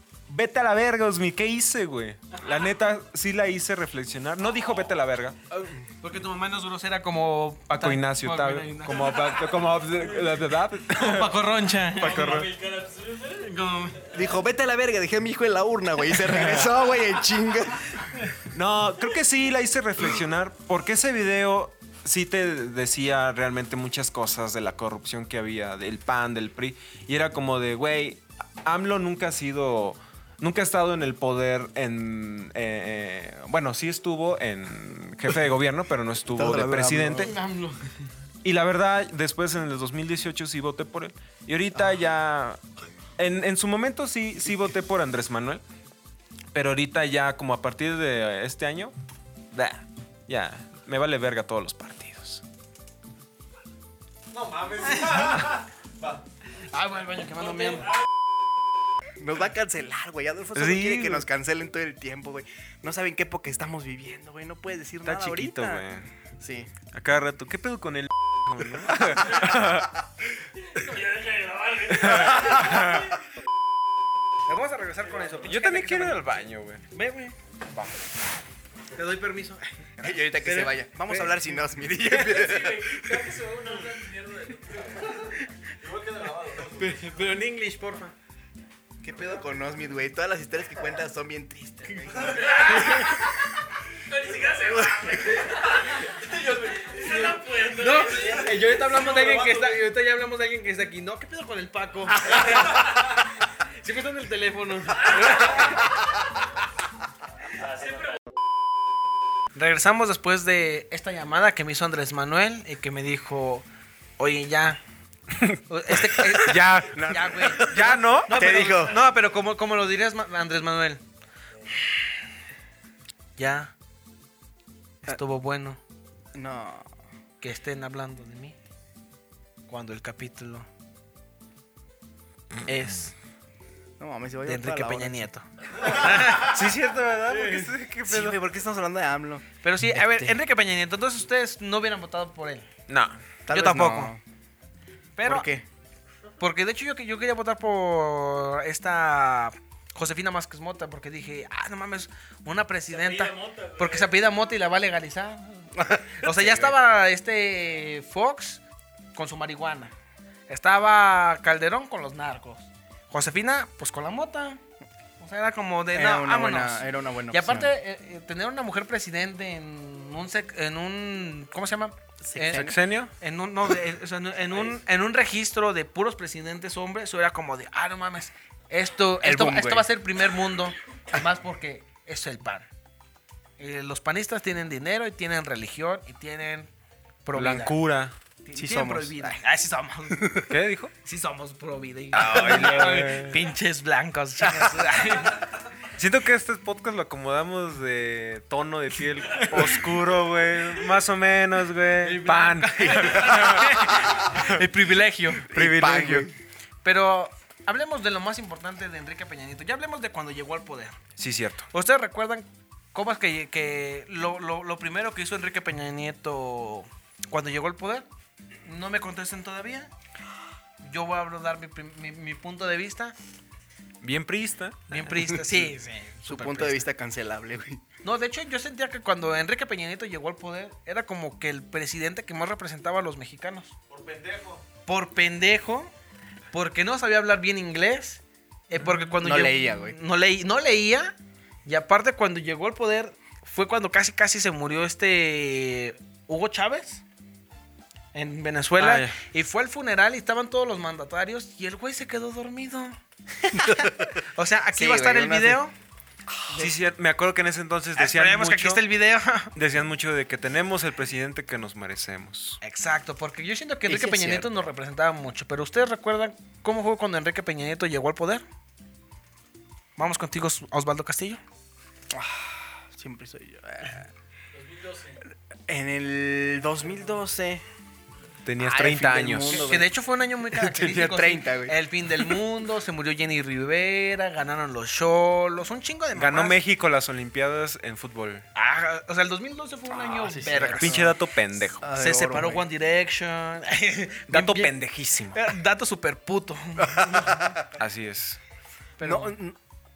vete a la verga, Osmi, ¿qué hice, güey? La neta, sí la hice reflexionar. No dijo vete a la verga. Porque tu mamá no es grosera como. Paco Ignacio, Paco tal. Ignacio. Como... como Como Paco Roncha. Paco Ro- Como- dijo, vete a la verga, dejé a mi hijo en la urna, güey. Y se regresó, güey, en chinga. No, creo que sí la hice reflexionar porque ese video sí te decía realmente muchas cosas de la corrupción que había, del PAN, del PRI. Y era como de, güey, AMLO nunca ha sido, nunca ha estado en el poder en... eh, bueno, sí estuvo en jefe de gobierno, pero no estuvo Estás de hablando de presidente. AMLO. Y la verdad, después en el 2018 sí voté por él. Y ahorita ya. En, en su momento sí, sí voté por Andrés Manuel. Pero ahorita ya, como a partir de este año, bah, ya me vale verga todos los partidos. Ah, voy al baño que mando miedo. Nos va a cancelar, güey. Adolfo solo Sí, quiere que güey. nos cancelen todo el tiempo, güey. No saben qué época estamos viviendo, güey. No puedes decir Está nada chiquito, güey. ahorita. Sí. A cada rato, ¿qué pedo con el.? no? Vamos a regresar con eso. Yo también quiero ir al baño, güey. Ve, güey. Te doy permiso. Ay, ahorita que se vaya. Vamos a hablar sin Osmi. Pero en inglés, porfa. ¿Qué pedo con Osmi, güey? Todas las historias que cuentas son bien tristes. güey. No, eh, yo ahorita hablamos de alguien que está. Ahorita ya hablamos de alguien que está aquí. No, ¿qué pedo con el Paco? Siempre está en el teléfono. Regresamos después de esta llamada que me hizo Andrés Manuel y que me dijo, oye, ya. Este- Ya. ya, güey. ¿Ya no? No, Te pero, dijo. No, pero como, como lo dirías, Ma- Andrés Manuel. Ya. Estuvo bueno No. que estén hablando de mí cuando el capítulo es No mames, se va a de llevar toda Enrique la Peña hora. Nieto. Sí, es cierto, ¿verdad? Porque sí, ¿qué Sí, pedo? güey, ¿por qué estamos hablando de AMLO? Pero sí, a Este. ver, Enrique Peña Nieto, entonces ustedes no hubieran votado por él. No. Tal Yo vez tampoco. no. Pero, ¿Por qué? Porque de hecho yo, que- yo quería votar por esta Josefina Másquez Mota porque dije, ah, no mames, una presidenta. apellida Mota, güey. porque se apellida Mota y la va a legalizar. O sea, ya estaba este Fox con su marihuana. Estaba Calderón con los narcos. Josefina, pues con la mota. O sea, era como de, Era no, una vámonos. buena- era una buena Y aparte, opción. eh, eh, tener una mujer presidente en un, sec- en un ¿cómo se llama? Sexenio. En- ¿Sexenio? en un, no, de- eh, o sea, en, un, en un registro de puros presidentes hombres, eso era como de, ah, no mames, esto, El esto, boom, esto güey. va a ser primer mundo, más porque es el pan. Eh, los panistas tienen dinero y tienen religión y tienen pro vida. Blancura. Ti- Sí tienen somos. pro vida. Ah, sí somos. ¿Qué dijo? Sí somos pro vida. Ay, no. Pinches blancos, chicas. Siento que este podcast lo acomodamos de tono de piel oscuro, güey. Más o menos, güey. Pan. el privilegio. Privilegio. güey. Pero hablemos de lo más importante de Enrique Peña Nieto. Ya hablemos de cuando llegó al poder. Sí, cierto. ¿Ustedes recuerdan cómo es que, que lo, lo- lo primero que hizo Enrique Peña Nieto cuando llegó al poder? No me contesten todavía. Yo voy a dar mi, prim- mi- mi punto de vista. Bien priista. Bien priista, sí, sí. Su súper punto de priista. vista cancelable, güey. No, de hecho, yo sentía que cuando Enrique Peña Nieto llegó al poder, era como que el presidente que más representaba a los mexicanos. Por pendejo. Por pendejo, porque no sabía hablar bien inglés, eh, porque cuando No llegó- leía, güey. No, leí- no leía, y aparte cuando llegó al poder, fue cuando casi casi se murió este Hugo Chávez en Venezuela. Ah, ya. y fue al funeral y estaban todos los mandatarios y el güey se quedó dormido. o sea, aquí Sí, va a estar güey, el no hace- video. Sí, sí, me acuerdo que en ese entonces decían Ah, Esperemos mucho, que aquí esté el video. decían mucho de que tenemos el presidente que nos merecemos. Exacto, porque yo siento que Y sí Enrique es Peña Nieto cierto. nos representaba mucho, pero ustedes recuerdan cómo fue cuando Enrique Peña Nieto llegó al poder. Vamos contigo, Os- Osvaldo Castillo. Siempre soy yo. 2012. En el 2012. Tenías Ah, el 30 fin del años. mundo. Que de hecho fue un año muy característico. Tenía 30, sí. güey. El fin del mundo, se murió Jenny Rivera, ganaron los Cholos, un chingo de Ganó mamás. México las Olimpiadas en fútbol. Ah, o sea, el 2012 fue un año sí, verga. cierto. Pinche dato pendejo. Ah, de se oro, separó güey. One Direction. Dato Bien- pendejísimo. bien- Dato super puto. Así es. Pero No, n-